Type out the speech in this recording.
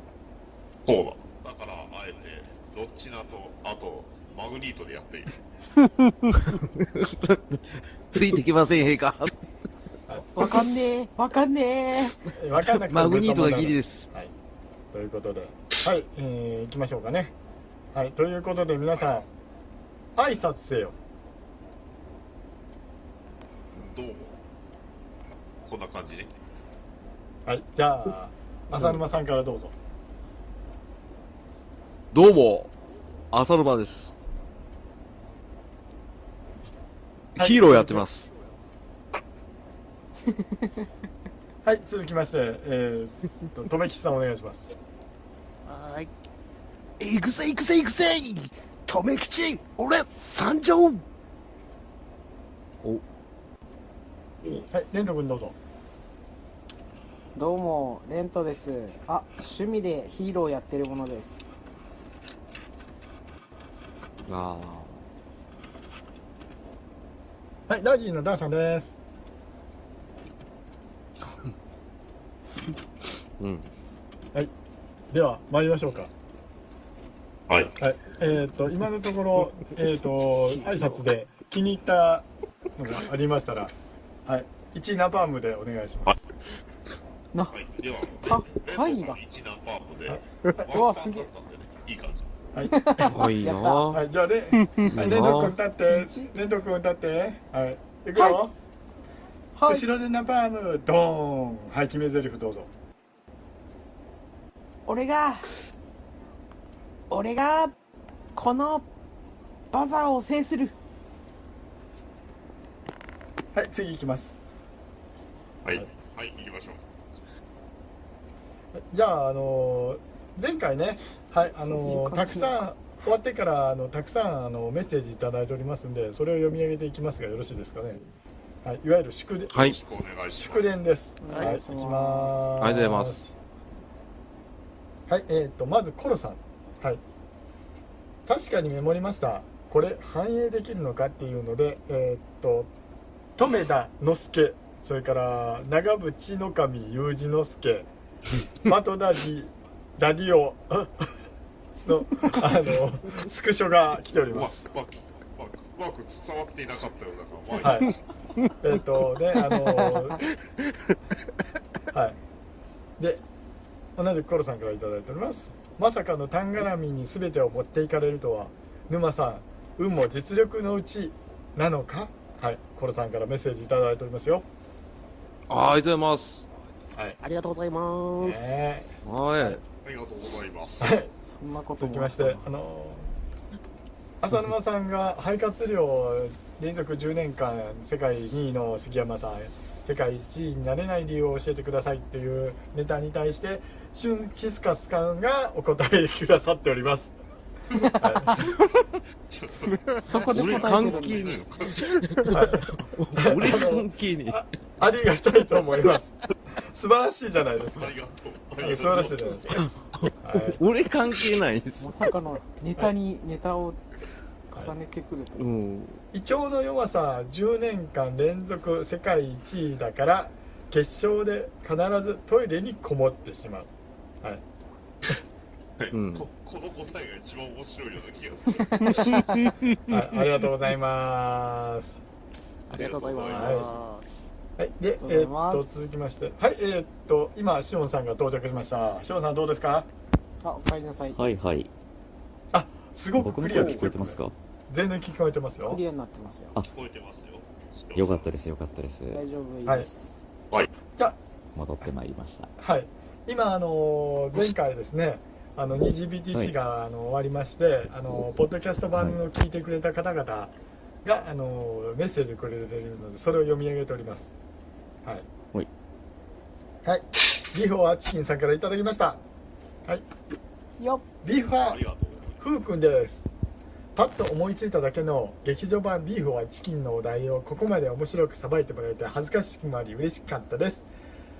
そうだ。だから、あえて、ロッチナと、あと、マグニートでやっている。ついてきません、陛下。わかんねえ。わかんねえわかんなくてもマグニート別に問題がギリないです。はい、ということで、はい、えー、行きましょうかね。はい、ということで皆さん、挨拶せよ。どうも。こんな感じね。はい、じゃあ、浅沼さんからどうぞ。どうも、浅沼です。はいヒーローやってます。はい、続きまして、えー、 と、とめきちさんお願いします。はーい。行くぜ行くぜ行くぜとめきち俺参上はい、レント君どうぞ。どうも、レントです。あ、趣味でヒーローやってるものです。あはい、ダージーのダンさんです。あ、うん。では、参りましょうか。はい。はい、えっ、と、今のところ、えっ、と、挨拶で気に入ったのがありましたら、はい、1位ナパームでお願いします。な、はい。では、かはいが1ナンパープで。うわすげえワンパンだったんでね。いい感じ。はい、可愛いなやっはい、じゃあ、レン、はい、レント君立って、レント君立って、はい、行くよ、はい。後ろでナパーム、ドーンはい、決め台詞どうぞ。俺が、俺が、この、バザーを制する。はい、次行きます。はい。はい、行きましょう。じゃあ、あのー前回ね、はい、あそういのうー感たくじさん、終わってから、あの、たくさん、あの、メッセージいただいておりますんで、それを読み上げていきますが、よろしいですかね。はい、いわゆる祝電、はよいろ。しくお願いしま祝す。電です。おは願い、いし行まきすます。ありがとうございま。す。はい、えっ、と、まずコロさん。はい。確かにメモりました。これ反映できるのかっていうので、えっ、と、留田之助、それから長渕の神雄二之 助、マトダディ、ダディオ あの、あの、スクショが来ておりうま。ますく、うまく、うまく伝わっていなかったようだから、まあはい。えっ、と、で、あのはい。で、同じくコロさんからいただいております。まさかのタン絡みに全てを持っていかれるとは、沼さん、運も実力のうちなのかはい。コロさんからメッセージいただいておりますよ。ああ、ありがとうございます。はい。ありがとうございます。ねはい。ありがとうございます。えはい。そんなこと続もきまして、あの浅沼さんが肺活量連続10年間世界2位の杉山さん世界1位になれない理由を教えてくださいっていうネタに対してシュンキスカスカンがお答えくださっております、はちょっとそこで答俺えてるんだ関係いに。はい俺関係に。 ありがたいと思い ます素晴らしいじゃないですかありがとう。はい素晴らしいじゃないですか、はい俺関係ないですま。さかのネタにネタを重ねてくると。うん。胃腸の弱さ10年間連続世界1位だから決勝で必ずトイレにこもってしまうはいうんここの答えが一番面白いような気がする。はい、ありがとうございます。ありがとうございはます。はい、で、えありがとーっうございと、ます続きまして、はい、えーっと、今、しおんさんが到着しました。しおんさん、どうですか。あ、おかえりなさい。はいはい。すごく僕クのリア声で聞すこよえてますか全然聞こえてますクよ。リアになってますよ。聞こえてますよ。よかったですよかったです。大丈夫いいです。じゃあ、戻ってまいりました。はい、今、あのー前回ですね、あの 2GBTC が、あの終わりまして、あのポッドキャスト版の聞いてくれた方々が、あのメッセージをくれているので、それを読み上げております。はい。はい。はい。ビフォーアチキンさんからいただきました。はい。よっ。ビファありがとうございます。ふうくんですパッと思いついただけの劇場版ビーフはチキンのお題をここまで面白くさばいてもらえて恥ずかしくもあり嬉しかったです